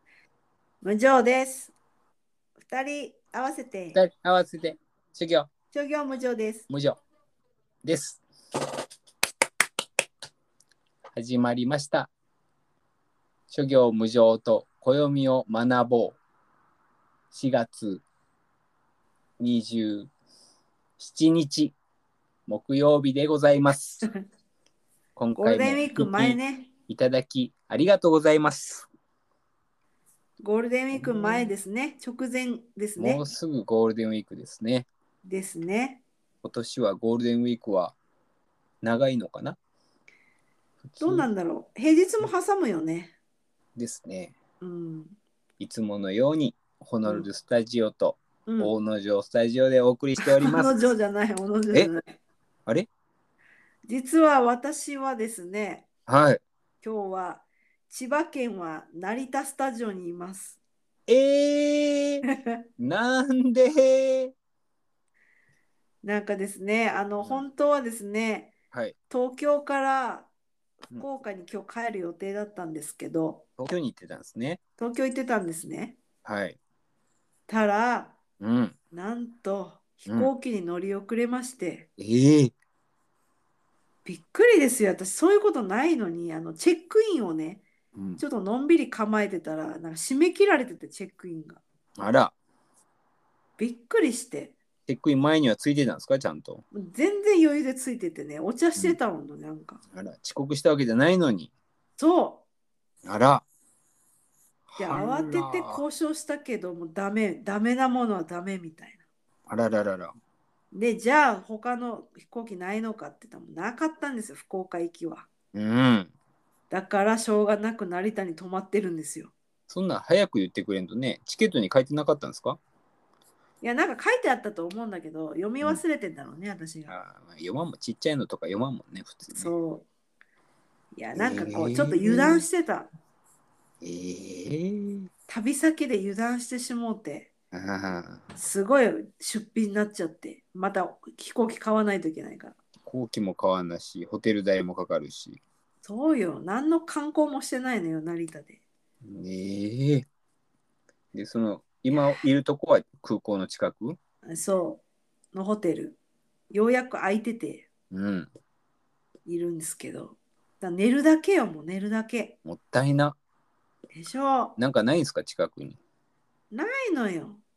無常です。二人合わせて、二人合わせて、社業商業無常です。無常です。始まりました。諸行無常と暦を学ぼう。4月27日、木曜日でございます。今ゴ回ールデンウもィーク前ね。いただきありがとうございます。ゴールデンウィーク前ですね。直前ですねもう。すぐゴールデンウィークですね。ですね。今年はゴールデンウィークは長いのかなどうな普んだろう。平日も挟むよね。通ですね。うん。いつものようにホノルルスタジオとうん。 大野城スタジオでお送りしており小ます。野城じゃない、小野城じゃない。あれ実は私はですね、はい。今日は千葉県は成田スタジオにいます。えー、なんでなんかですね、あの、本当はですね、はい。東京から福岡に今日帰る予定だったんですけど、東京に行ってたんですね。東京行ってたんですね。はい。たら、うん。なんと飛うん行機に乗り遅れまして、えー、びっくりですよ。私、そういうことないのに、あの、チェックインをね、うんちょっとのんびり構えてたら、なんか締め切られてて、チェックインが。あら、びっくりして、チェックイン前にはついてたんですかちゃんと。全然余裕でついててね、お茶してたの、なんか。あら、遅刻したわけじゃないのに。そう。あら。で、あら慌てて交渉したけども、ダメ、ダメなものはダメみたいな。あらららら。で、じゃあ、他の飛行機ないのかって言ったら、なかったんですよ、福岡行きは。うん。だから、しょうがなく成田に泊まってるんですよ。そんなん早く言ってくれんとね、チケットに書いてなかったんですかいや、なんか書いてあったと思うんだけど、読み忘れてんだろうね、私あーが。まあ読まんもんちっちゃいのとか読まんもんね、普通ね。そう。いや、なんかこえう、ーちょっと油断してた。えー、旅先で油断してしもうて、ああ、すごい出費になっちゃって、また飛行機買わないといけないから。後期も買わなし、ホテル代もかかるし。そうよ、何の観光もしてないのよ、成田で。ええで、その、今いるとこは空港の近くそう、のホテル。ようやく空いててうん、いるんですけど。だ寝るだけよ、もう寝るだけ。もったいな。でしょなんかないんですか、近くに。ないのよ。